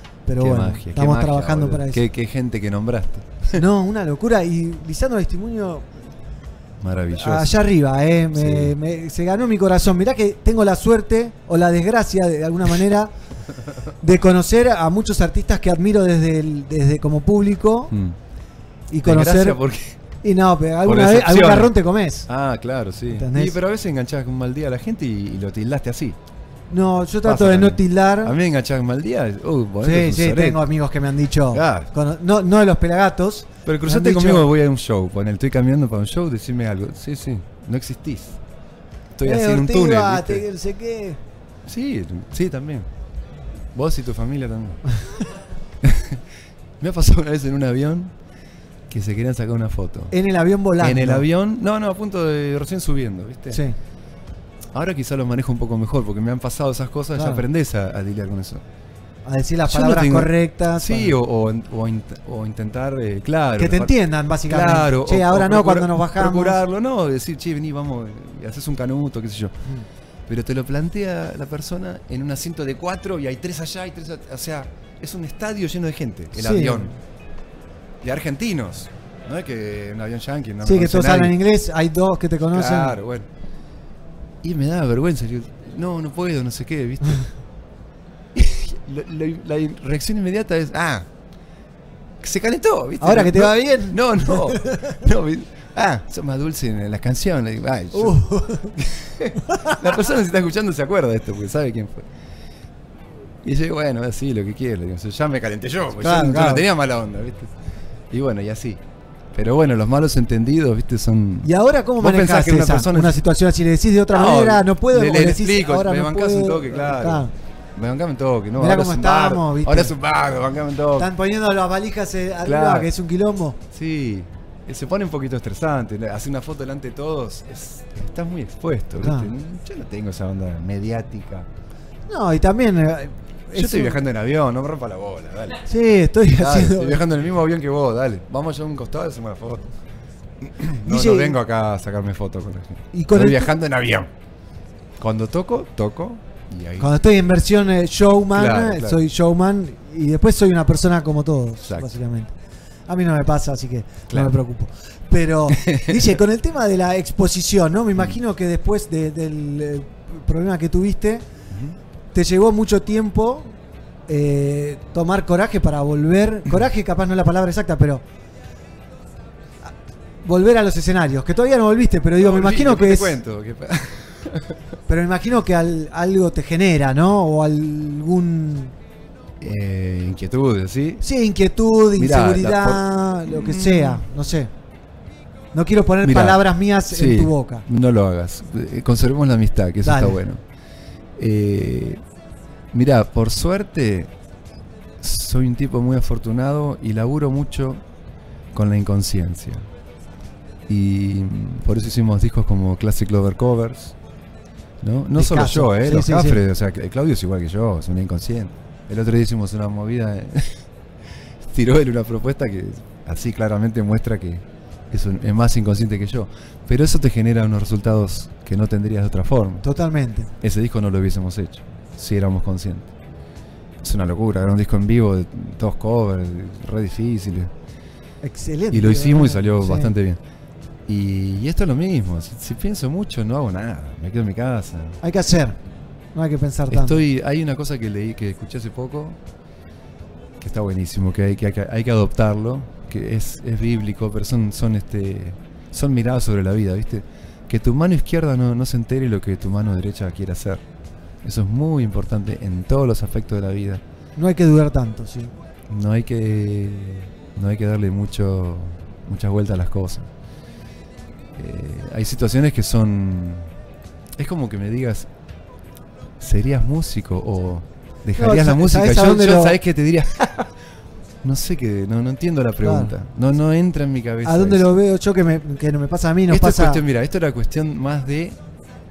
Pero qué bueno, magia, qué estamos magia, trabajando boludo. para eso. Qué, qué gente que nombraste. No, una locura. Y Lisandro Testimonio Maravilloso. allá arriba, eh, me- Sí. me- se ganó mi corazón. Mirá que tengo la suerte o la desgracia de, alguna manera de conocer a muchos artistas que admiro desde, el- desde como público Mm. y conocer. Desgracia porque... Y no, pero alguna vez, algún decepción. garrón te comes. Ah, claro, sí. ¿Entendés? Y, pero a veces enganchabas con mal día a la gente y, y lo tildaste así. No, yo trato Pasa de no también. A mí tildar. me enganchabas con mal día. Uh, Ah. vos Sí, eres un sí, sorete. tengo amigos que me han dicho. Ah. cono- no, no de los pelagatos. Pero Me cruzate han dicho- conmigo, voy a un show. Ponele, estoy caminando para un show, decime algo. Sí, sí, no existís. Estoy "Eh, así en un Ortiga, túnel. te- ¿viste? no sé qué. Sí, sí, también. Vos y tu familia también. Me ha pasado una vez en un avión que se querían sacar una foto. En el avión volando. En el avión, no, no, a punto de recién subiendo, ¿viste? Sí. Ahora quizá lo manejo un poco mejor porque me han pasado esas cosas, Claro. ya aprendés a, a lidiar con eso. A decir las Yo no palabras tengo- correctas. Sí, para- o, o in- o int- o intentar, eh, claro. que te la parte- entiendan, básicamente. Claro. Che, o- ahora o no, procura- cuando nos bajamos. Procurarlo, no, decir, che, vení, vamos, eh, y haces un canuto, qué sé yo. Mm. Pero te lo plantea la persona en un asiento de cuatro y hay tres allá y tres a- O sea, es un estadio lleno de gente, el Sí. avión. De argentinos. No es que un avión yankee, no sí, que conoce todos nadie. hablan inglés, hay dos que te conocen. Claro, bueno. Y me daba vergüenza. yo, no, no puedo, no sé qué, ¿viste? la, la- la reacción inmediata es, ah, se calentó, ¿viste? Ahora que te No- va bien. No, no. no vi- ah, sos más dulce en las canciones. digo, ay, yo- Uh, La persona que está escuchando se acuerda de esto, porque sabe quién fue. Y yo digo, bueno, así, lo que quiera. digo, yo ya me calenté yo, porque Claro, yo, no- yo claro. no tenía mala onda, ¿viste? Y bueno, y así. Pero bueno, los malos entendidos, ¿viste? Son... ¿Y ahora cómo Vos pensás manejas que una una, persona- una situación así? ¿Le decís de otra No, manera? No puedo. Le, o le- le decís, explico, ahora me no bancás un puedo, toque, claro. claro. Me bancame un toque, ¿no? Mirá ahora cómo es un estamos, bardo, ¿viste? Ahora es un vago, bancame un toque. Están poniendo las valijas eh, arriba, Claro. que es un quilombo. Sí. eh, Se pone un poquito estresante, le- hacer una foto delante de todos, es- estás muy expuesto, ¿viste? Claro. Yo no tengo esa onda mediática. No, y también. eh, es Yo estoy un- viajando en avión, no me rompa la bola, dale. Sí, estoy Dale, haciendo. estoy viajando en el mismo avión que vos, dale. Vamos a un costado y hacemos la foto. No, Guille, no y- vengo acá a sacarme fotos con la gente. y con estoy el- viajando en avión. Cuando toco, toco y ahí Cuando estoy en versión eh, showman, Claro, eh, claro. soy showman y después soy una persona como todos, Exacto. básicamente. A mí no me pasa, así que Claro. no me preocupo. Pero, dice, con el tema de la exposición, ¿no? Me imagino que después de- del eh, problema que tuviste, te llevó mucho tiempo eh, tomar coraje para volver. Coraje, capaz no es la palabra exacta, pero. a- Volver a los escenarios, que todavía no volviste, pero digo, me Volví, imagino que después te es. cuento, que pa- Pero me imagino que al- algo te genera, ¿no? O algún. Eh, inquietudes, ¿sí? Sí, inquietud, Mirá, Mm. inseguridad, lo que sea, no sé. No quiero poner Mirá, palabras mías en tu boca. No lo hagas. Eh, Conservemos la amistad, que eso Dale. está bueno. Eh, mirá, por suerte, soy un tipo muy afortunado y laburo mucho con la inconsciencia. Y mm, por eso hicimos discos como Classic Lover Covers. No, no solo Discazo. yo, ¿eh? Sí, los sí, sí. Cafres, o sea, Claudio es igual que yo, es un inconsciente. El otro día hicimos una movida, eh, tiró él una propuesta que así claramente muestra que es, un- es más inconsciente que yo. Pero eso te genera unos resultados que no tendrías de otra forma. Totalmente. Ese disco no lo hubiésemos hecho si éramos conscientes. Es una locura, era un disco en vivo de dos covers, re difíciles. Excelente. Y lo hicimos y Sí. salió bastante bien. Y, y esto es lo mismo, si, si pienso mucho no hago nada, me quedo en mi casa. Hay que hacer. No hay que pensar tanto. Estoy, hay una cosa que leí, que escuché hace poco, que está buenísimo, que hay que, hay que- hay que adoptarlo, que es, es bíblico, pero son, son, este, son miradas sobre la vida, ¿viste? Que tu mano izquierda no, no se entere lo que tu mano derecha quiere hacer. Eso es muy importante en todos los aspectos de la vida. No hay que dudar tanto, sí. No hay que, no hay que darle mucho, muchas vueltas a las cosas. Eh, hay situaciones que son... Es como que me digas, ¿serías músico o dejarías No, la sa- música? ¿sabes a yo, dónde yo, lo- ¿sabes qué? Te diría, no sé qué, no, no entiendo la pregunta. No, no entra en mi cabeza. ¿A dónde eso. lo veo yo que, me, que no me pasa a mí? Nos Pues Esto es pasa. cuestión- mira, esto era cuestión más de